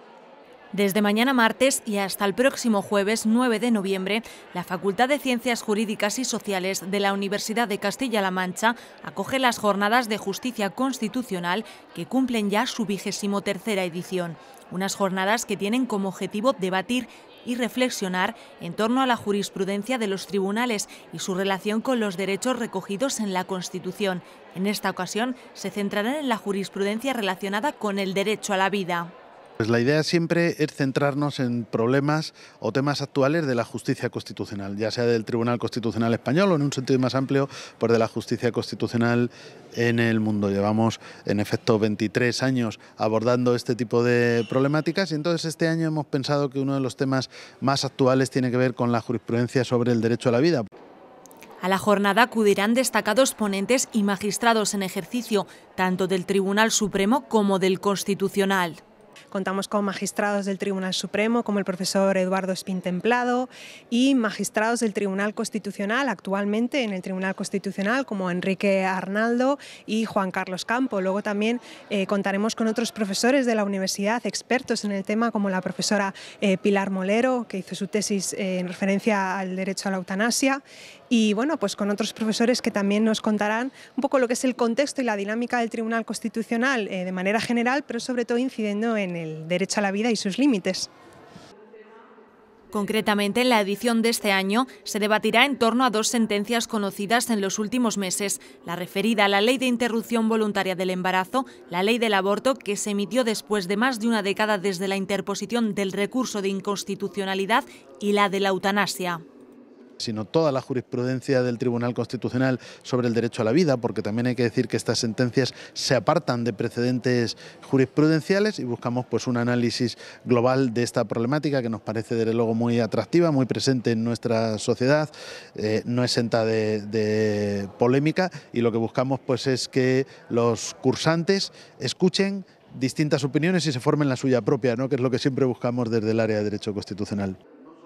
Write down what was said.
Desde mañana martes y hasta el próximo jueves 9 de noviembre, la Facultad de Ciencias Jurídicas y Sociales de la Universidad de Castilla-La Mancha acoge las jornadas de justicia constitucional que cumplen ya su vigésimo tercera edición. Unas jornadas que tienen como objetivo debatir y reflexionar en torno a la jurisprudencia de los tribunales y su relación con los derechos recogidos en la Constitución. En esta ocasión se centrarán en la jurisprudencia relacionada con el derecho a la vida. Pues la idea siempre es centrarnos en problemas o temas actuales de la justicia constitucional, ya sea del Tribunal Constitucional Español o en un sentido más amplio, pues de la justicia constitucional en el mundo. Llevamos en efecto 23 años abordando este tipo de problemáticas y entonces este año hemos pensado que uno de los temas más actuales tiene que ver con la jurisprudencia sobre el derecho a la vida. A la jornada acudirán destacados ponentes y magistrados en ejercicio, tanto del Tribunal Supremo como del Constitucional. Contamos con magistrados del Tribunal Supremo como el profesor Eduardo Espintemplado y magistrados del Tribunal Constitucional actualmente en el Tribunal Constitucional como Enrique Arnaldo y Juan Carlos Campo. Luego también eh, contaremos con otros profesores de la universidad, expertos en el tema como la profesora eh, Pilar Molero, que hizo su tesis eh, en referencia al derecho a la eutanasia y bueno, pues con otros profesores que también nos contarán un poco lo que es el contexto y la dinámica del Tribunal Constitucional de manera general, pero sobre todo incidiendo en el derecho a la vida y sus límites. Concretamente, en la edición de este año se debatirá en torno a dos sentencias conocidas en los últimos meses, la referida a la Ley de Interrupción Voluntaria del Embarazo, la Ley del Aborto, que se emitió después de más de una década desde la interposición del recurso de inconstitucionalidad, y la de la eutanasia sino toda la jurisprudencia del Tribunal Constitucional sobre el derecho a la vida, porque también hay que decir que estas sentencias se apartan de precedentes jurisprudenciales y buscamos pues un análisis global de esta problemática que nos parece desde luego muy atractiva, muy presente en nuestra sociedad, eh, no exenta de, de polémica y lo que buscamos pues es que los cursantes escuchen distintas opiniones y se formen la suya propia, ¿no? que es lo que siempre buscamos desde el área de Derecho Constitucional.